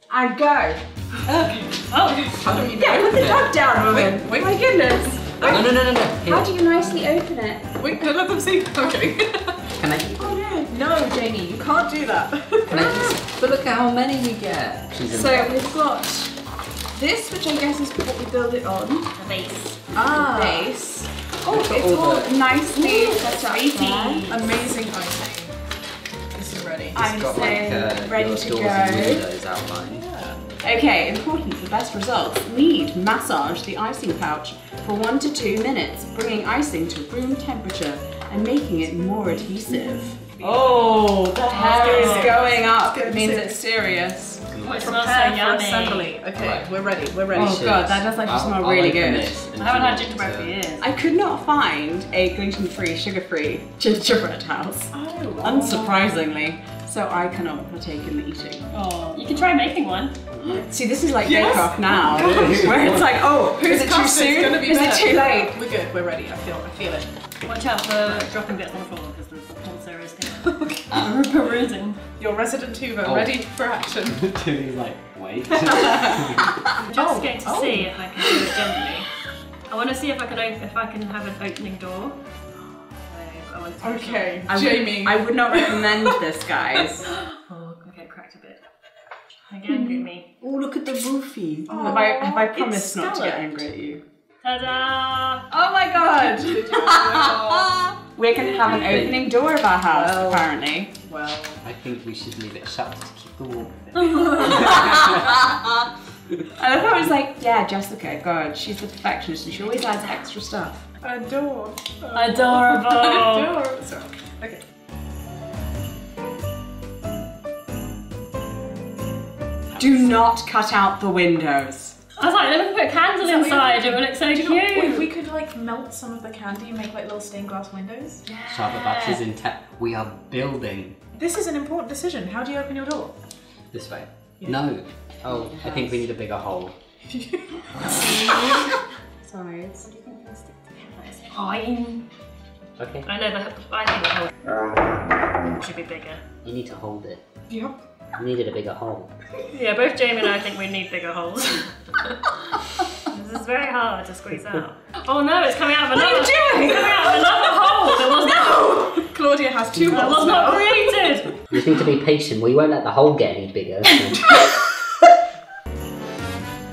And go. Oh, How do you Yeah, put the open dog down, woman. Wait, wait. My goodness. No, no, no, no, no. Here. How do you nicely open it? it? Wait, can I let them see? Okay. Can I? Oh no. no, Jamie, you can't do that. Can I just? But look at how many we get. She's So we've got this, which I guess is what we build it on. the base. ah, Base. Oh, Look it's all all the- nicely set up sweetie. there. amazing icing. This is ready. I'm got like uh, ready your to doors go. and windows outlined. Okay, important for best results. Lead massage the icing pouch for one to two minutes, bringing icing to room temperature and making it more adhesive. Oh, the hair is going up. It means it's serious. Oh, it smells so Prepare for yummy. assembly. Okay, Right. we're ready. We're ready. Oh god, that does actually I'll- smell I'll really good. this I haven't had gingerbread for years. I could not find a gluten-free, sugar-free gingerbread house, Oh, unsurprisingly. So I cannot partake in the eating. Oh, you can try making one. See, this is like Yes. Bake Off now, Gosh. where it's like, oh, Whose is it too soon? gonna be is better? it too late? We're good. We're ready. I feel. I feel it. Watch out for dropping bits on the floor because the pulsar is going to perusing. Your resident tuber, Oh. ready for action. Tilly's like, wait. I'm just Oh, going to oh. see if I can do it gently. I want to see if I can if I can have an opening door. I Okay, I Jamie. Would, I would not recommend this, guys. Oh, okay, cracked a bit. Again, hmm. get me. oh, look at the roofie. Aw, have I, have I it's promised not to get angry at you? Ta-da! Oh my god! Oh, Did you- well, We're gonna have an opening door of our house, Well. apparently. well, I think we should leave it shut to keep the warmth in. I love how it's like, yeah, Jessica, God, she's the perfectionist and she always adds extra stuff. a door. Adorable. A door. Okay. Do not cut out the windows. I was like, let me put a candle Is that what inside. you- It would look so Do you know, cute. we could like melt some of the candy and make like little stained glass windows. Shaaba that is intent. We are building This is an important decision. How do you open your door? this way. Yeah. No. Oh, I think we need a bigger hole. Sorry, it's. Fine. Okay. I know the. I think the whole should be bigger. You need to hold it. Yep. You needed a bigger hole. Yeah, both Jamie and I think we need bigger holes. this is very hard to squeeze out. Oh no, it's coming out of another. What are you doing? It's coming out of another hole that was not. Claudia has two That holes was not created. You just need to be patient. We won't let the hole get any bigger. so-